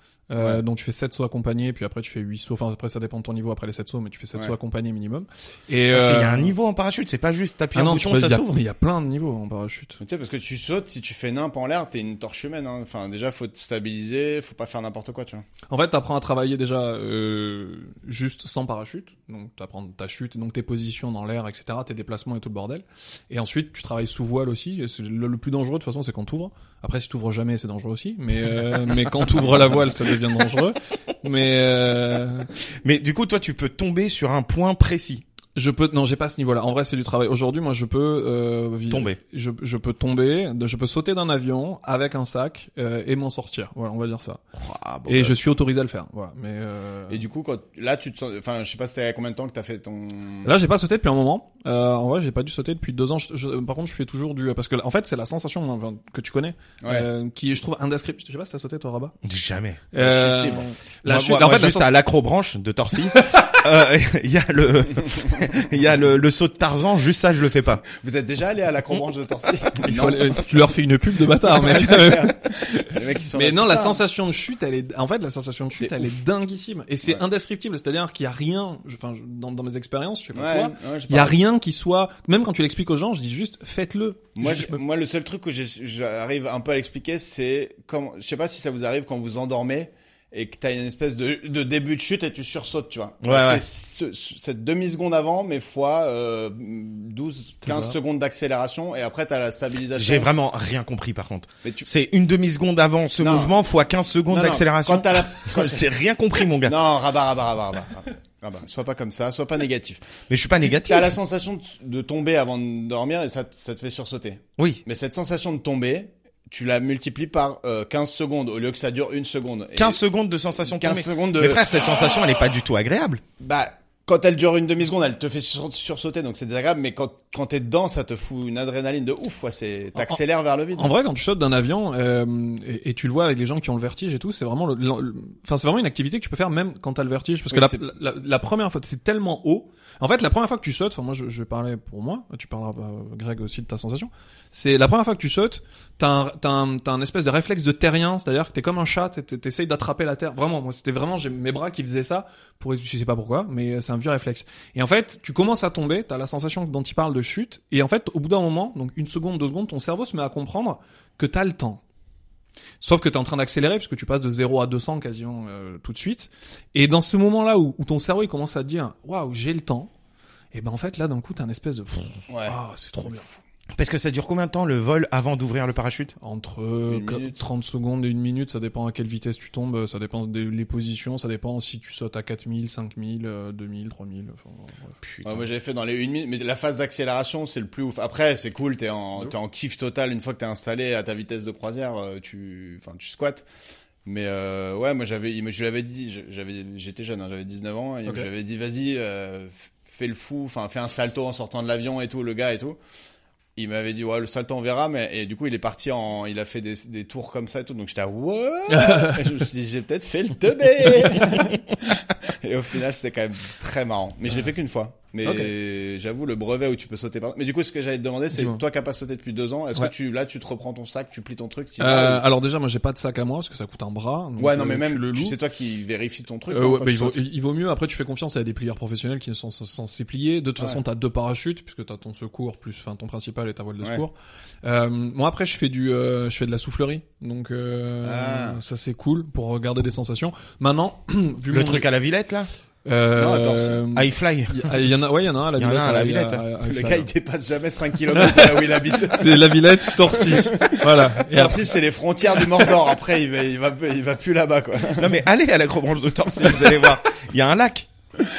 Euh, Donc tu fais 7 sauts accompagnés, puis après tu fais 8 sauts. Enfin, après, ça dépend de ton niveau après les 7 sauts, mais tu fais 7 Ouais. sauts accompagnés minimum. Et, Parce qu'il y a euh, un niveau en parachute, c'est pas juste Ah t'appuies non, un tu bouton, peux- ça il y a- s'ouvre. Mais il y a plein de niveaux en parachute. Mais Tu sais, parce que tu sautes, si tu fais nimp en l'air, t'es une torche humaine. hein. Enfin, déjà, faut te stabiliser, faut pas faire n'importe quoi, tu vois. En fait, t'apprends à travailler déjà euh, juste sans parachute. Donc, t'apprends ta chute, et donc tes positions dans l'air, etc., tes déplacements et tout le bordel. Et ensuite, tu travailles sous voile aussi. Et c'est Le, le plus dangereux, de toute façon, c'est quand t'ouvres. Après, si t'ouvres jamais, c'est dangereux aussi. Mais euh, mais quand t'ouvres la voile, ça devient dangereux. Mais euh, Mais du coup, toi, tu peux tomber sur un point précis. Je peux non, j'ai pas ce niveau-là. En vrai, c'est du travail. Aujourd'hui, moi, je peux euh, vivre- Tomber. Je, je peux tomber, de- je peux sauter d'un avion avec un sac euh, et m'en sortir. Voilà, on va dire ça. et bah. je suis autorisé à le faire. Voilà, mais euh, Et du coup, quand, là, tu te sens, enfin, je sais pas, c'était il y a combien de temps que t'as fait ton... Là, j'ai pas sauté depuis un moment. Euh, en vrai, j'ai pas dû sauter depuis deux ans. Je- je- par contre, je fais toujours du parce que en fait, c'est la sensation hein, enfin, que tu connais, Ouais. euh, qui je trouve indescriptible. Je sais pas si t'as sauté toi, Rabat. Euh, Jamais. La chute libre. la Moi, chute- moi, en fait, moi, la juste sens- à l'acrobranche de Torcy, euh, il y a le, il y a le, le saut de Tarzan. Juste ça, je le fais pas. Vous êtes déjà allé à la branche de Torcy? il Non. faut aller- tu leur fais une pub de bâtard, mais Les mecs, ils sont Mais là, non, la putain. sensation de chute, elle est, en fait, la sensation de chute, C'est elle est dinguissime. Et c'est Ouais. indescriptible. C'est-à-dire qu'il y a rien, je- enfin, je- dans, dans mes expériences, je sais pas Ouais, toi, ouais, je il y a parle. rien qui soit, même quand tu l'expliques aux gens, je dis juste, faites-le. Moi, Je- je- moi, le seul truc que j'ai- j'arrive un peu à l'expliquer, c'est comme, je sais pas si ça vous arrive quand vous endormez et que t'as une espèce de, de début de chute et tu sursautes, tu vois. Ouais, Bah, ouais. C'est ce- ce- cette demi seconde avant, mais fois euh, 12, 15 ça. secondes d'accélération et après t'as la stabilisation. J'ai vraiment rien compris par contre. Mais tu- C'est une demi seconde avant ce Non. mouvement fois 15 secondes Non, non, d'accélération. Quand t'as la, quand- J'ai rien compris mon gars. non, rabat, rabat, rabat, rabat, rabat. Rabat. Sois pas comme ça, sois pas négatif. Mais je suis pas Tu- négatif. T'as la sensation de, de tomber avant de dormir et ça, te- ça te fait sursauter. Oui. Mais cette sensation de tomber, tu la multiplies par euh, 15 secondes au lieu que ça dure une seconde. Et 15 secondes de sensation 15 tombée. secondes de... Mais frère, cette sensation, elle est pas du tout agréable. Bah, quand elle dure une demi-seconde, elle te fait sur- sursauter, donc c'est désagréable, mais quand, quand t'es dedans, ça te fout une adrénaline de ouf, ouais, c'est, t'accélères vers le vide. En vrai, quand tu sautes d'un avion euh, et, et tu le vois avec les gens qui ont le vertige et tout, c'est vraiment, le- le- le- enfin, c'est vraiment une activité que tu peux faire même quand t'as le vertige, parce que Oui, la- c'est- la, la- la première fois, c'est tellement haut. En fait, la première fois que tu sautes, enfin moi, je, je vais parler pour moi. Tu parleras, euh, Greg, aussi de ta sensation. C'est la première fois que tu sautes, t'as un, t'as un, t'as un espèce de réflexe de terrien, c'est-à-dire que t'es comme un chat, t'es- t'es- t'essayes d'attraper la terre. Vraiment, moi, c'était vraiment j'ai mes bras qui faisaient ça. Pour je sais pas pourquoi, mais c'est un vieux réflexe. Et en fait, tu commences à tomber, t'as la sensation dont il parle de chute, et en fait, au bout d'un moment, donc une seconde, deux secondes, ton cerveau se met à comprendre que t'as le temps. Sauf que t'es en train d'accélérer, puisque tu passes de 0 à 200 quasiment euh, tout de suite. Et dans ce moment-là où, où ton cerveau il commence à te dire, waouh, j'ai le temps, et ben en fait, là, d'un coup, t'as un espèce de, Ouais. Oh. ah, c'est trop bien. Parce que ça dure combien de temps le vol avant d'ouvrir le parachute Entre Une qu- minute. 30 secondes et une minute, ça dépend à quelle vitesse tu tombes, ça dépend des les positions, ça dépend si tu sautes à 4000, 5000, euh, 2000, 3000. Enfin, bref. Ouais, Ah, moi j'avais fait dans les une minute, mais la phase d'accélération c'est le plus ouf. Après c'est cool, t'es en t'es en kiff total une fois que t'es installé à ta vitesse de croisière, euh, tu enfin tu squattes. Mais euh, ouais, moi j'avais il me- je lui avais dit, je- j'avais j'étais jeune, hein, j'avais 19 ans et Ok. j'avais dit vas-y euh, f- fais le fou, enfin fais un salto en sortant de l'avion et tout le gars et tout. Il m'avait dit ouais le salto on verra mais et du coup il est parti en il a fait des, des tours comme ça et tout donc j'étais à, ouais Et je me suis dit j'ai peut-être fait le teubé et au final c'était quand même très marrant mais je l'ai fait qu'une fois mais j'avoue le brevet où tu peux sauter par mais du coup ce que j'allais te demander c'est Dis-moi. toi qui as pas sauté depuis deux ans est-ce Ouais. que tu là tu te reprends ton sac tu plies ton truc tu y Euh, vas, alors déjà, moi j'ai pas de sac à moi parce que ça coûte un bras. ou- donc, ouais non euh, mais même tu le tu loues. sais toi qui vérifie ton truc Euh, hein, ouais, quand bah, tu il, vaut, sautes. il vaut mieux. Après, tu fais confiance à des plieurs professionnels qui ne sont sont censés plier. De toute Ouais. façon, t'as deux parachutes puisque t'as ton secours plus, enfin, ton principal et ta voile de Ouais. secours. Euh, moi, après, je fais du, euh, je fais de la soufflerie, donc euh, Ah. ça c'est cool pour regarder des sensations. Maintenant, vu Le mon- truc à la Villette là euh, Non, attends, c'est- il- High fly. ah, il y en a, ouais, il y en a un à la Il y en a Villette. un à la il y a- Villette. à- à- à- le gars il dépasse jamais 5 km là où il habite c'est la Villette, Torcy. voilà. Et Merci, c'est les frontières du Mordor. Après, il va, il va, il va plus là-bas, quoi. Non mais allez à l'acrobranche de Torcy, vous allez voir. Il y a un lac. Ah,